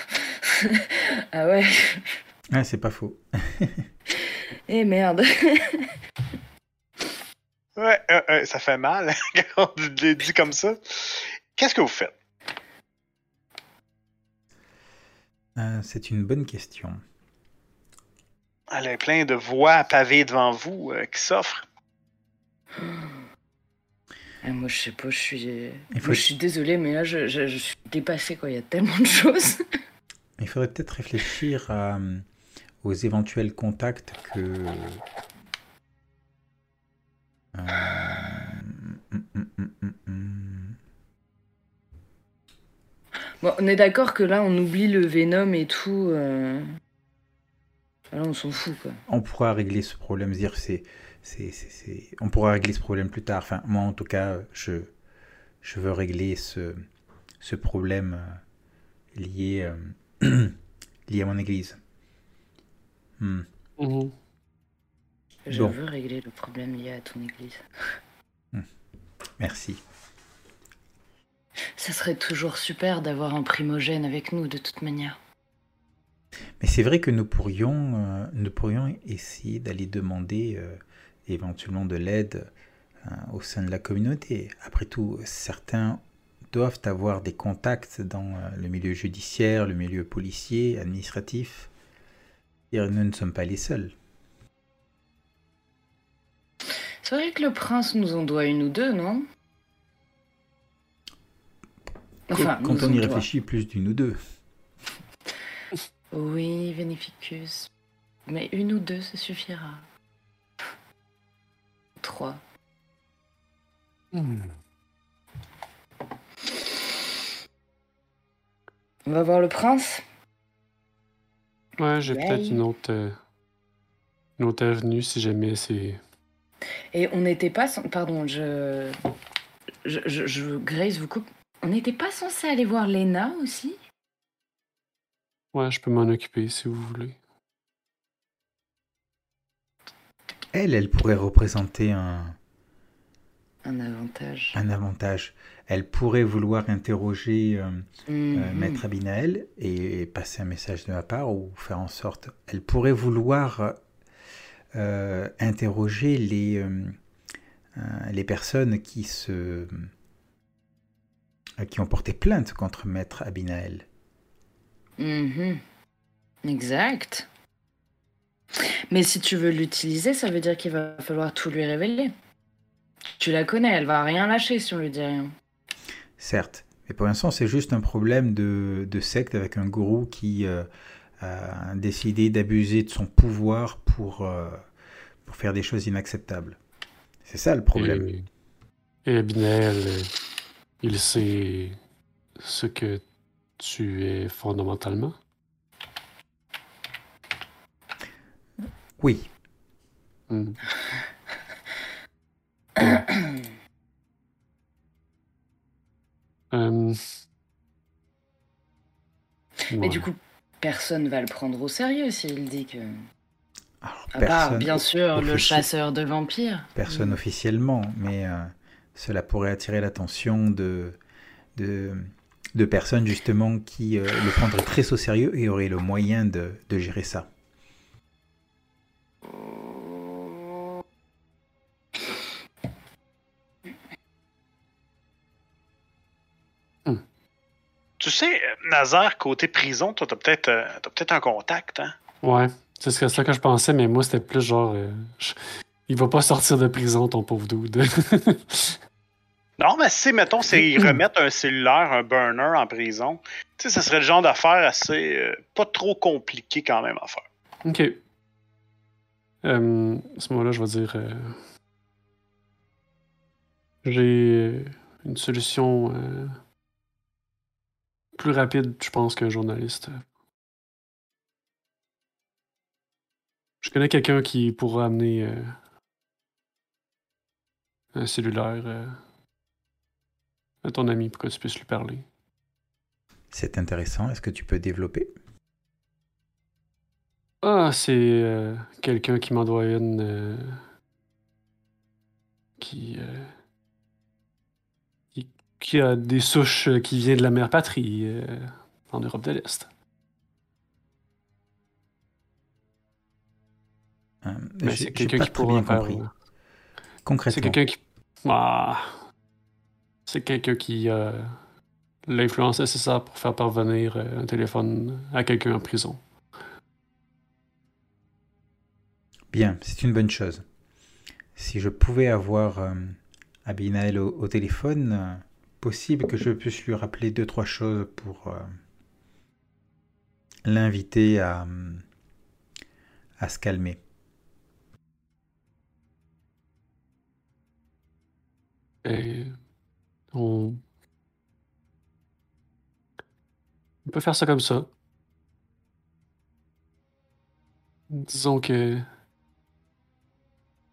ah ouais Ah, c'est pas faux. Eh merde Ouais, euh, euh, ça fait mal quand on le dit comme ça. Qu'est-ce que vous faites? Euh, c'est une bonne question. Y a plein de voies pavées devant vous euh, qui s'offrent. Ah, Moi je sais pas, je suis... Moi, faut- je suis désolée, mais là je, je- je suis dépassée quoi, il y a tellement de choses. Il faudrait peut-être réfléchir à, euh, aux éventuels contacts que. Euh. Bon, on est d'accord que là on oublie le Venom et tout. euh. Là on s'en fout quoi. On pourra régler ce problème, dire c'est, c'est, c'est, c'est- on pourra régler ce problème plus tard. Enfin, moi en tout cas, je, je veux régler ce, ce problème euh, lié, euh, lié à mon église. Hmm. Mhm. Je Bon. veux régler le problème lié à ton église. Merci. Ça serait toujours super d'avoir un primogène avec nous de toute manière. Mais c'est vrai que nous pourrions, euh, nous pourrions essayer d'aller demander euh, éventuellement de l'aide euh, au sein de la communauté. Après tout, certains doivent avoir des contacts dans le milieu judiciaire, le milieu policier, administratif. Et nous ne sommes pas les seuls. C'est vrai que le prince nous en doit une ou deux, non? Enfin, Quand on y réfléchit, plus d'une ou deux. Oui, Vénificus. Mais une ou deux, ça suffira. Trois. On va voir le prince Ouais, j'ai peut-être une autre, euh, une autre avenue si jamais c'est. Et on n'était pas... cen- Pardon, je... Je, je, je- Grace vous coupe. On n'était pas censé aller voir Lena aussi? Ouais, je peux m'en occuper si vous voulez. Elle, elle pourrait représenter un, Un avantage. un avantage. Elle pourrait vouloir interroger euh, euh, Mhm. Maître Abinael et passer un message de ma part ou faire en sorte. Elle pourrait vouloir euh, interroger les, euh, euh, les personnes qui se euh, qui ont porté plainte contre Maître Abinael. Mhm. Exact. Mais si tu veux l'utiliser, ça veut dire qu'il va falloir tout lui révéler. Tu la connais, elle va rien lâcher si on lui dit rien. Certes, mais pour l'instant c'est juste un problème de, de secte avec un gourou qui euh, a décidé d'abuser de son pouvoir pour, euh, pour faire des choses inacceptables. C'est ça le problème. Et, et Abinel, euh, il sait ce que tu es fondamentalement? Oui. Hmm. Euh, Mais ouais. du coup, personne va le prendre au sérieux s'il dit que. Alors, À part, personne- bien sûr, le chasseur de vampires. Personne Mm. officiellement, mais euh, cela pourrait attirer l'attention de, de, de personnes justement qui euh, le prendraient très au sérieux et auraient le moyen de, de gérer ça. Tu sais, Nazar, côté prison, toi, t'as peut-être euh, t'as peut-être un contact, hein? Ouais, c'est ce que- ça que je pensais, mais moi, c'était plus genre. euh, je- Il va pas sortir de prison, ton pauvre dude. Non, mais si, mettons, c'est ils remettent un cellulaire, un burner en prison, tu sais, ça serait le genre d'affaire assez. euh, pas trop compliqué quand même à faire. ok. Euh, à ce moment-là, je vais dire. euh, J'ai une solution plus rapide, je pense, qu'un journaliste. Je connais quelqu'un qui pourra amener un cellulaire à ton ami pour que tu puisses lui parler. C'est intéressant. Est-ce que tu peux développer? Ah, c'est euh, quelqu'un qui m'en doit une. euh, qui, euh, qui. qui a des souches qui viennent de la mère patrie en Europe de l'Est. Mais j'ai- c'est quelqu'un qui très pourra bien faire, Concrètement. C'est quelqu'un qui. Ah. C'est quelqu'un qui a l'influence nécessaire pour faire parvenir euh, un téléphone à quelqu'un en prison. Bien, c'est une bonne chose. Si je pouvais avoir euh, Abinael au, au téléphone, euh, possible que je puisse lui rappeler deux, trois choses pour euh, l'inviter à, euh, à se calmer. Et on... on peut faire ça comme ça. Disons que